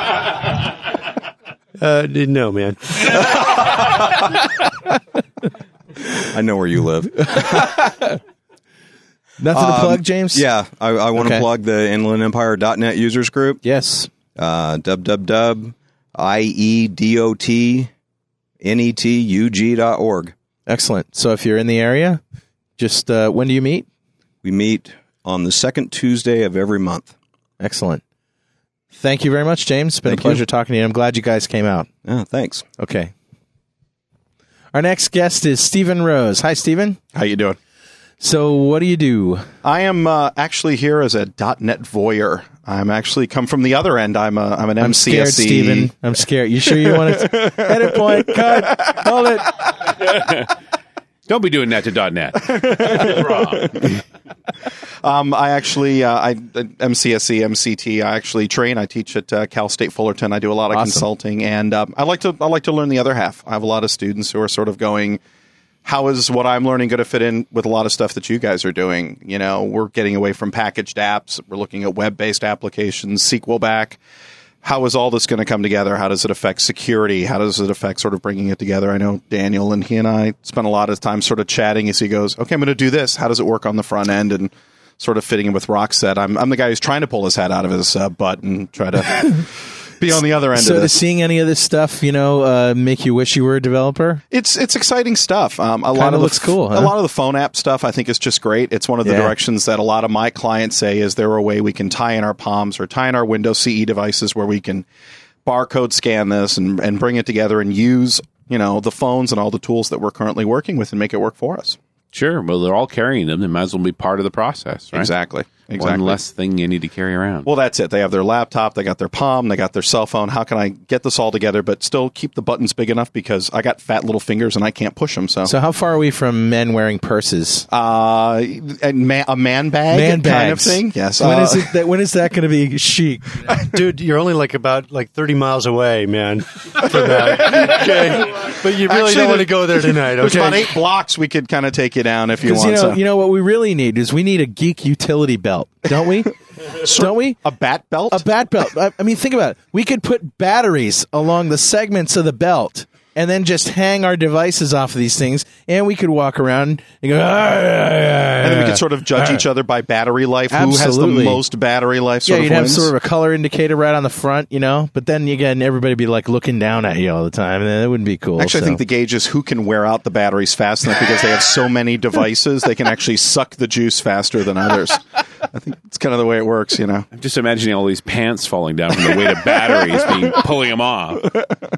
Uh, no, man. I know where you live. Nothing to Um, plug, James? Yeah, I, I want to Okay. plug the InlandEmpire.net users group. Yes. Uh, e www.iedotnetug.org. Excellent. So if you're in the area, just uh, when do you meet? We meet on the second Tuesday of every month. Excellent. Thank you very much, James. It's been Thank a you. pleasure talking to you. I'm glad you guys came out. Yeah, thanks. Okay. Our next guest is Stephen Rose. Hi, Stephen. How you doing? So, what do you do? I am uh, actually here as a .NET voyeur. I'm actually come from the other end. I'm a I'm an I'm MCSE. scared, Stephen. I'm scared. You sure you want to? Edit point. Cut. Hold it. Don't be doing that to .net. Um, I actually uh, I MCSE MCT. I actually train. I teach at uh, Cal State Fullerton. I do a lot of consulting, and um, I like to I like to learn the other half. I have a lot of students who are sort of going. How is what I'm learning going to fit in with a lot of stuff that you guys are doing? You know, we're getting away from packaged apps. We're looking at web-based applications, SQL back. How is all this going to come together? How does it affect security? How does it affect sort of bringing it together? I know Daniel and he and I spent a lot of time sort of chatting as he goes, "Okay, I'm going to do this. How does it work on the front end?" and sort of fitting in with Roxette. I'm I'm the guy who's trying to pull his hat out of his uh, butt and try to be on the other end of So, does this. seeing any of this stuff, you know, uh, make you wish you were a developer? It's it's exciting stuff. Um, a lot Kinda of the looks f- cool, huh? A lot of the phone app stuff I think is just great. It's one of the Yeah. directions that a lot of my clients say is there a way we can tie in our palms or tie in our Windows CE devices where we can barcode scan this and and bring it together and use you know the phones and all the tools that we're currently working with and make it work for us. Sure. Well, they're all carrying them. They might as well be part of the process, right? Exactly. Exactly. One less thing you need to carry around. Well, that's it. They have their laptop, they got their palm, they got their cell phone. How can I get this all together, but still keep the buttons big enough because I got fat little fingers and I can't push them? So, So, how far are we from men wearing purses? Oh. uh, a, ma- a man bag, man bags. kind of thing. Yes. When uh, is it that? When is that going to be chic? dude, you're only like about like 30 miles away, man. For that. okay, but you really don't want to Actually, there's- go there tonight. There's about Okay, eight blocks. We could kind of take you down if you Because want. you know, so- you know what we really need is we need a geek utility belt, don't we? don't we? a bat belt. A bat belt. I, I mean, think about it. We could put batteries along the segments of the belt, and then just hang our devices off of these things, and we could walk around and go. "Ah, yeah, yeah, and then we yeah." Ah. Uh, could sort of judge each other by battery life. Who has Absolutely. the most battery life? Yeah, Sort you'd of have wins. sort of a color indicator right on the front, you know. But then again, everybody would be like looking down at you all the time, and that wouldn't be cool. Actually, so. I think the gauge is who can wear out the batteries fast enough because they have so many devices, they can actually suck the juice faster than others. I think it's kind of the way it works, you know. I'm just imagining all these pants falling down from the weight of batteries being pulling them off.